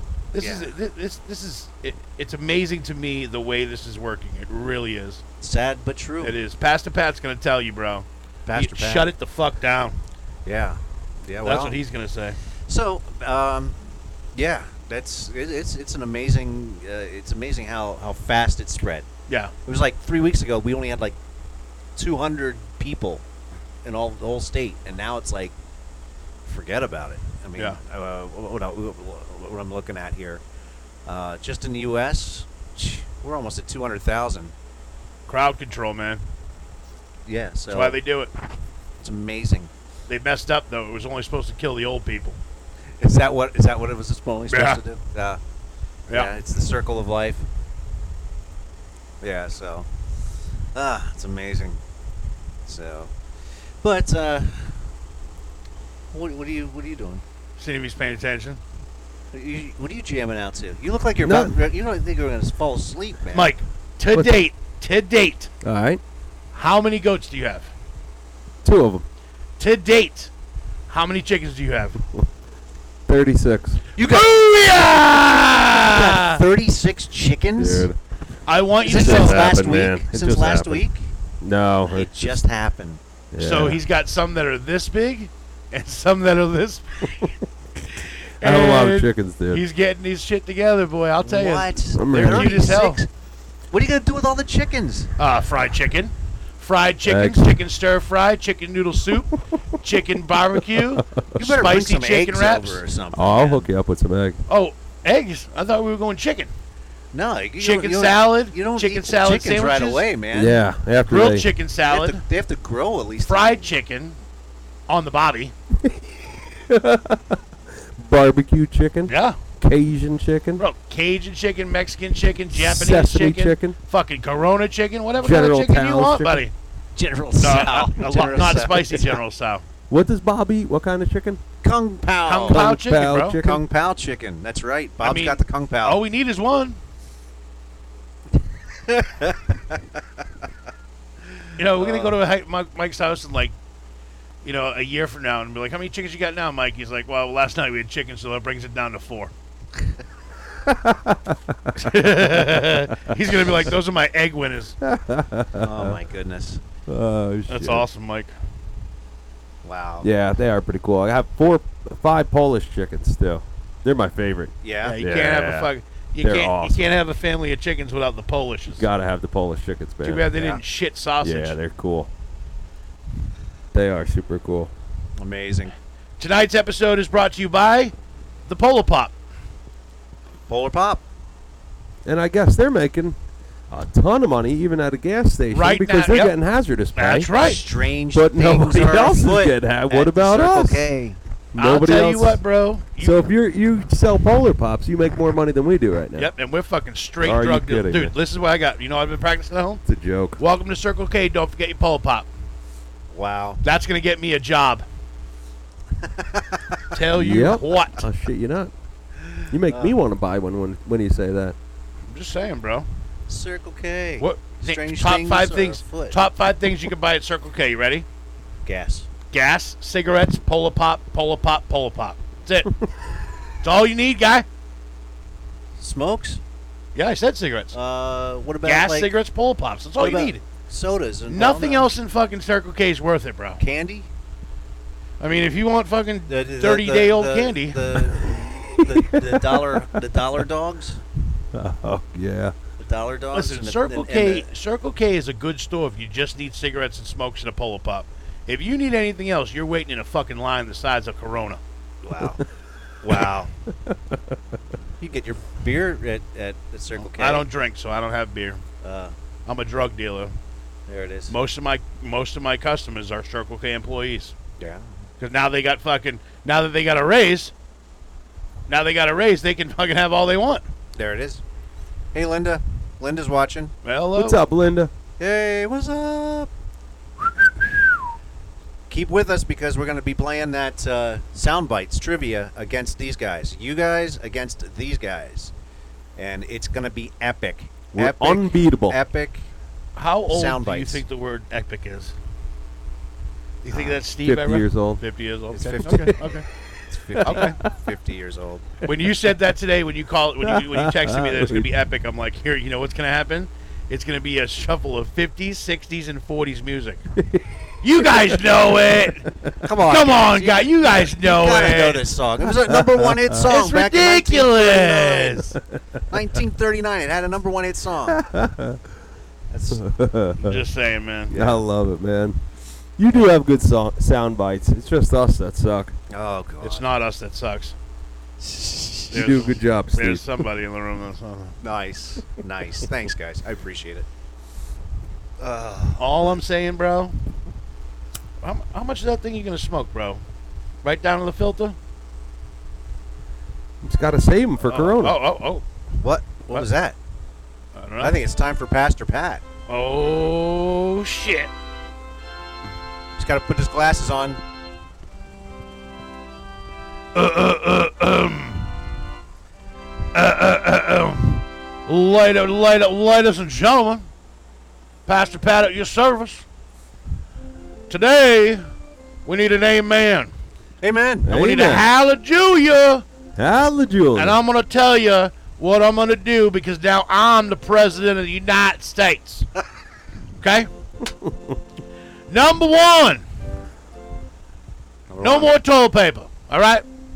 This Yeah. is thi- this this is it, it's amazing to me the way this is working. It really is. Sad but true. It is. Pastor Pat's gonna tell you, bro. Pastor You Pat. Shut it the fuck down. Yeah. Yeah. Well, That's what he's gonna say. So, um, yeah, that's it, it's it's an amazing uh, it's amazing how how fast it spread. Yeah. It was like three weeks ago we only had like 200 people in all the whole state, and now it's like forget about it. I mean, Yeah. uh, what, I- what I'm looking at here, uh, just in the U.S., we're almost at 200,000. Crowd control, man. Yeah, so That's why they do it. it's amazing. They messed up though. It was only supposed to kill the old people. Is that what is that what it was only supposed Yeah. to do? Uh, Yeah. Yeah, it's the circle of life. Yeah, so Ah, it's amazing. So, but uh, what, what are you what are you doing? See if he's paying attention. You- What are you jamming out to? You look like you're No. about. You don't think you're gonna fall asleep, man. Mike, to What? date, to date, All right. how many goats do you have? Two of them. To date, how many chickens do you have? 36. You got. Booyah! thirty-six chickens. Dude. I want you Since to This know. is last happened, week. man. It Since just last happened. week, No. it it's- just happened. So yeah. he's got some that are this big, and some that are this. Big. I have a lot of And chickens, dude. He's getting his shit together, boy. I'll tell you. what? I'm ready. They're cute as hell. 36? What are you gonna do with all the chickens? Uh, fried chicken, fried chicken, Eggs. chicken stir fry, chicken noodle soup, chicken barbecue, You better bring spicy some chicken eggs wraps. over or something. Oh, I'll man. hook you up with some egg. Oh, eggs! I thought we were going chicken, No, you don't- Chicken you don't- salad, You don't chicken eat salad chickens right sandwiches. away, man. Yeah. After grilled they, chicken They have, salad, to, they have to grow at least. fried chicken, on the body. Barbecue chicken. Yeah, Cajun chicken. bro. Cajun chicken, Mexican chicken, Japanese Sesame chicken, chicken. fucking Corona chicken, whatever General kind of chicken you Tso's want, chicken. buddy. General No, Tso. a- a lo- General not Tso. spicy General Tso. What does Bob eat? What kind of chicken? Kung Pao. Kung Pao chicken, Pao bro. chicken. Kung Pao chicken. That's right. Bob's mean- oh. got the Kung Pao. All we need is one. you know, we're gonna go to a, hi- Mike- Mike's house in like, you know, a year from now, and be like, "How many chickens you got now, Mike?" He's like, "Well, last night we had chicken, so that brings it down to four. He's gonna be like, "Those are my egg winners." oh my goodness. Oh, That's shit. awesome, Mike. Wow. Yeah, they are pretty cool. I have four, five Polish chickens too. They're my favorite. Yeah. Yeah, you can't have a Yeah. fuck. You They're can't. awesome. You can't have a family of chickens without the Polishes. Gotta have the Polish chickens, man. Too bad they Yeah. didn't shit sausage. Yeah, they're cool. They are super cool. Amazing. Tonight's episode is brought to you by the Polar Pop. Polar Pop. And I guess they're making a ton of money even at a gas station Right because now, they're yep. getting hazardous pay. That's right. Strange But things nobody are else is afoot getting that. What at the about Circle us? K. Nobody I'll tell else. you what, bro. You- so if you you sell Polar Pops, you make more money than we do right now. Yep, and we're fucking straight Are you drug dealers. kidding Dude, me? this is what I got. You know, I've been practicing at home. It's a joke. Welcome to Circle K. Don't forget your Polar Pop. Wow. That's going to get me a job. tell you Yep. what. Uh. I'll Oh, shit you not. You make me want to buy one when when you say that. I'm just saying, bro. Circle K. What? thi- Strange top things five are things. afoot. Top five things you can buy at Circle K. You ready? Gas. Gas, cigarettes, Polar Pop, Polar Pop, Polar Pop. That's it. That's all you need, guy. Smokes. Yeah, I said cigarettes. Uh, what about Gas, like, cigarettes, Polar Pops. That's all what you about need. Sodas. And Nothing all that? else in fucking Circle K is worth it, bro. Candy. I mean, if you want fucking The- the- the- 30 the- day old the- candy, The, the, the dollar. The dollar dogs. Uh, Oh yeah. The dollar dogs. listen, and the, Circle and- K and the- Circle K is a good store if you just need cigarettes and smokes and a Polar Pop. If you need anything else, you're waiting in a fucking line the size of Corona. Wow. wow. You get your beer at, at the Circle K. I don't drink, so I don't have beer. Uh, I'm a drug dealer. there it is. Most of my most of my customers are Circle K employees yeah. because now they got fucking now that they got a raise, now they got a raise, they can fucking have all they want. There it is. Hey, Linda. Linda's watching. Hello, What's up, Linda? Hey, what's up? Keep with us because we're going to be playing that uh, sound bites trivia against these guys. You guys against these guys. And it's going to be epic. We're epic. unbeatable. Epic. uh, How old Sound do you bites. think the word epic is? You think that's Steve? 50 I read? Ah, years old. 50 years old. It's Okay. 50. okay. okay. It's 50, Okay. 50 years old. When you said that today, when you called, when you, when you texted me that it's going to be epic, I'm like, here, you know what's going to happen? It's going to be a shuffle of 50s, 60s, and 40s music. you guys know it. Come on. Come guys. on, You- guy. You guys know You gotta it. know this song. It was a number one hit song. It's back in 1939. ridiculous. 1939. It had a number one hit song. That's, Uh-huh. Just saying, man. I love it, man. You do have good so- sound bites. It's just us that suck. oh god. It's not us that sucks. You do a There's- good job, There's Steve. somebody in the room that's not. nice. Nice. Thanks, guys. I appreciate it. All I'm saying, bro. How, mu- how much of that thing you gonna smoke, bro? Right down to the filter. Just gotta save him for Oh, Corona. Oh, oh, oh. What? What was that? I don't know. I think it's time for Pastor Pat. Oh shit! He's got to put his glasses on. Light up, light up, ladies and gentlemen. Pastor Pat at your service. Today, we need an amen. Amen. And we need a Amen. hallelujah. Hallelujah. oh. And I'm going to tell you what I'm going to do because now I'm the president of the United States. Okay? Number one, no more toilet paper. All right?